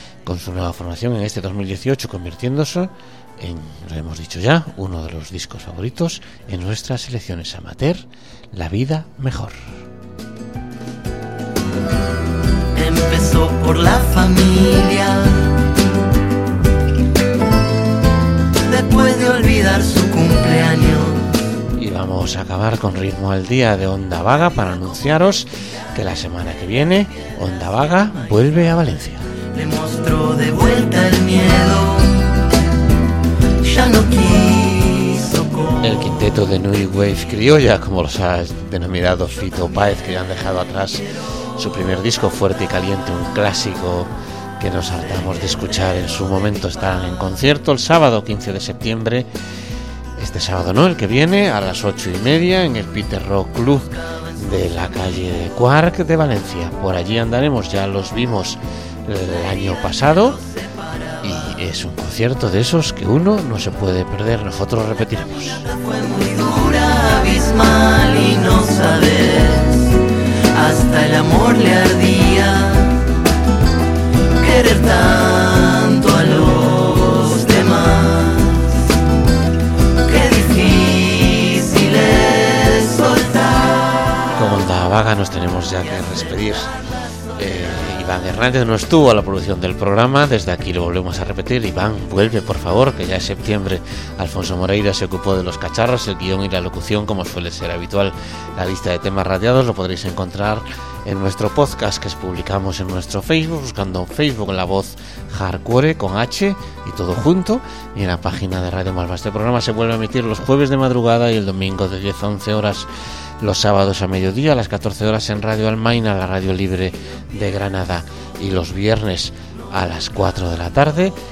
con su nueva formación en este 2018 convirtiéndose en, lo hemos dicho ya, uno de los discos favoritos en nuestras selecciones amateur, La vida mejor. Empezó por la familia. Después de olvidar su cumpleaños. Y vamos a acabar con ritmo al día de Onda Vaga para anunciaros que la semana que viene Onda Vaga vuelve a Valencia. Le mostró de vuelta el miedo. Ya no quiso El quinteto de New Wave Criolla, como los ha denominado Fito Páez, que ya han dejado atrás su primer disco fuerte y caliente, un clásico que nos hartamos de escuchar en su momento. Están en concierto el sábado 15 de septiembre, este sábado no, el que viene, a las ocho y media en el Peter Rock Club de la calle Quark de Valencia. Por allí andaremos, ya los vimos el año pasado es un concierto de esos que uno no se puede perder. Nosotros repetiremos. fue muy dura, abismal y no sabes. Hasta el amor le ardía. Querer tanto a los demás. Qué difícil es soltar. Con Onda Vaga nos tenemos ya que despedir. Iván Hernández no estuvo a la producción del programa, desde aquí lo volvemos a repetir. Iván, vuelve por favor, que ya es septiembre. Alfonso Moreira se ocupó de los cacharros, el guion y la locución, como suele ser habitual. La lista de temas radiados lo podréis encontrar en nuestro podcast que publicamos en nuestro Facebook, buscando en Facebook la voz Hardcore con H y todo junto. Y en la página de Radio Malva. Este programa se vuelve a emitir los jueves de madrugada y el domingo de 10 a 11 horas los sábados a mediodía, a las 14 horas en Radio Almaina, la radio libre de Granada, y los viernes a las 4 de la tarde